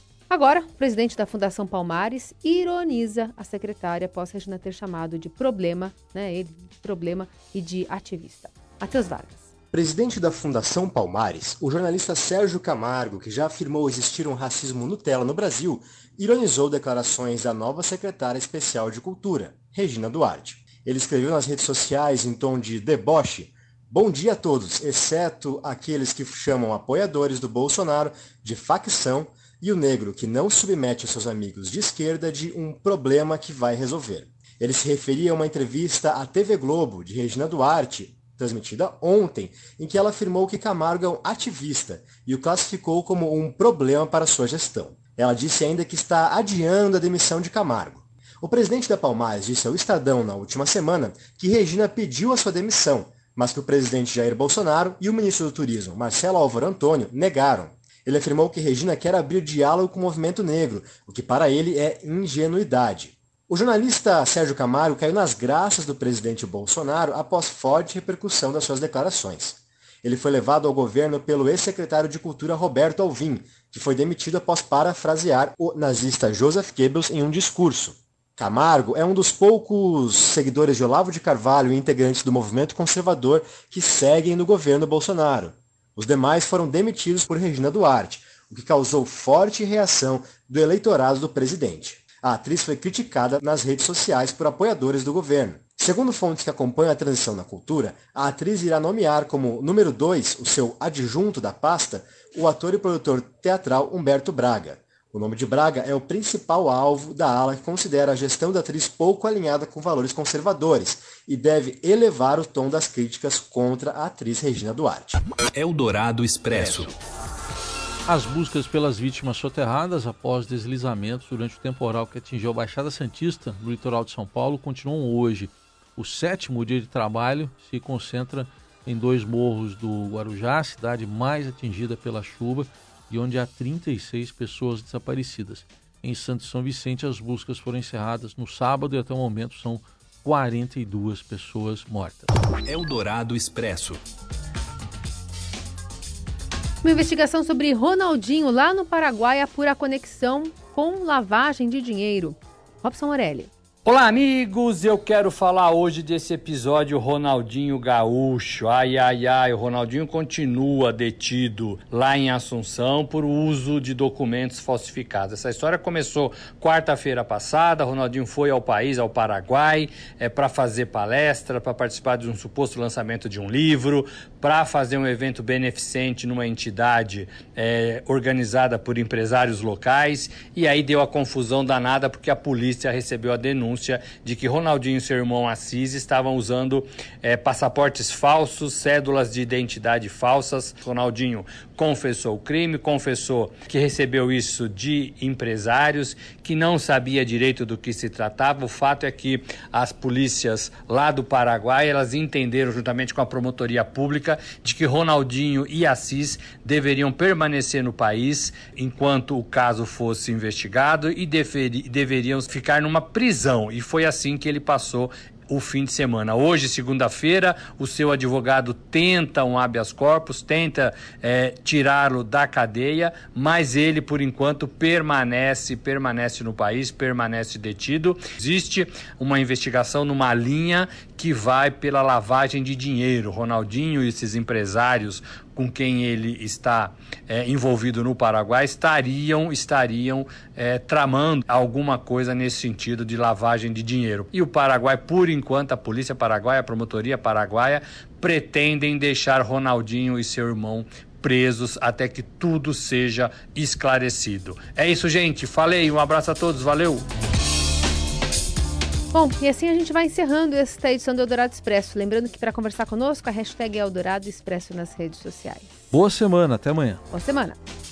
Agora, o presidente da Fundação Palmares ironiza a secretária após Regina ter chamado de problema, né, ele de problema e de ativista. Matheus Vargas. Presidente da Fundação Palmares, o jornalista Sérgio Camargo, que já afirmou existir um racismo Nutella no Brasil, ironizou declarações da nova secretária especial de Cultura, Regina Duarte. Ele escreveu nas redes sociais em tom de deboche: Bom dia a todos, exceto aqueles que chamam apoiadores do Bolsonaro de facção e o negro que não submete seus amigos de esquerda de um problema que vai resolver. Ele se referia a uma entrevista à TV Globo de Regina Duarte, transmitida ontem, em que ela afirmou que Camargo é um ativista e o classificou como um problema para sua gestão. Ela disse ainda que está adiando a demissão de Camargo. O presidente da Palmares disse ao Estadão na última semana que Regina pediu a sua demissão, mas que o presidente Jair Bolsonaro e o ministro do Turismo, Marcelo Álvaro Antônio, negaram. Ele afirmou que Regina quer abrir diálogo com o movimento negro, o que para ele é ingenuidade. O jornalista Sérgio Camargo caiu nas graças do presidente Bolsonaro após forte repercussão das suas declarações. Ele foi levado ao governo pelo ex-secretário de Cultura Roberto Alvim, que foi demitido após parafrasear o nazista Joseph Goebbels em um discurso. Camargo é um dos poucos seguidores de Olavo de Carvalho e integrantes do movimento conservador que seguem no governo Bolsonaro. Os demais foram demitidos por Regina Duarte, o que causou forte reação do eleitorado do presidente. A atriz foi criticada nas redes sociais por apoiadores do governo. Segundo fontes que acompanham a transição na cultura, a atriz irá nomear como número 2, o seu adjunto da pasta, o ator e produtor teatral Humberto Braga. O nome de Braga é o principal alvo da ala que considera a gestão da atriz pouco alinhada com valores conservadores e deve elevar o tom das críticas contra a atriz Regina Duarte. Eldorado Expresso. As buscas pelas vítimas soterradas após deslizamentos durante o temporal que atingiu a Baixada Santista, no litoral de São Paulo, continuam hoje. O sétimo dia de trabalho se concentra em dois morros do Guarujá, cidade mais atingida pela chuva, e onde há 36 pessoas desaparecidas. Em Santo São Vicente, as buscas foram encerradas no sábado e até o momento são 42 pessoas mortas. Eldorado Expresso. Uma investigação sobre Ronaldinho lá no Paraguai apura a conexão com lavagem de dinheiro. Robson Morelli. Olá, amigos! Eu quero falar hoje desse episódio Ronaldinho Gaúcho. Ai, ai, ai, o Ronaldinho continua detido lá em Assunção por uso de documentos falsificados. Essa história começou quarta-feira passada. Ronaldinho foi ao país, ao Paraguai, é, para fazer palestra, para participar de um suposto lançamento de um livro, para fazer um evento beneficente numa entidade é, organizada por empresários locais. E aí deu a confusão danada porque a polícia recebeu a denúncia de que Ronaldinho e seu irmão Assis estavam usando é, passaportes falsos, cédulas de identidade falsas. Ronaldinho confessou o crime, confessou que recebeu isso de empresários, que não sabia direito do que se tratava. O fato é que as polícias lá do Paraguai, elas entenderam juntamente com a promotoria pública de que Ronaldinho e Assis deveriam permanecer no país enquanto o caso fosse investigado e deveriam ficar numa prisão e foi assim que ele passou o fim de semana. Hoje, segunda-feira, o seu advogado tenta um habeas corpus, tenta é, tirá-lo da cadeia, mas ele, por enquanto, permanece, permanece no país, permanece detido. Existe uma investigação numa linha que vai pela lavagem de dinheiro. Ronaldinho e esses empresários com quem ele está é, envolvido no Paraguai estariam estariam é, tramando alguma coisa nesse sentido de lavagem de dinheiro. E o Paraguai, por enquanto, a polícia paraguaia, a promotoria paraguaia pretendem deixar Ronaldinho e seu irmão presos até que tudo seja esclarecido. É isso, gente. Falei. Um abraço a todos. Valeu. Bom, e assim a gente vai encerrando esta edição do Eldorado Expresso. Lembrando que para conversar conosco, a hashtag é Eldorado Expresso nas redes sociais. Boa semana, até amanhã. Boa semana.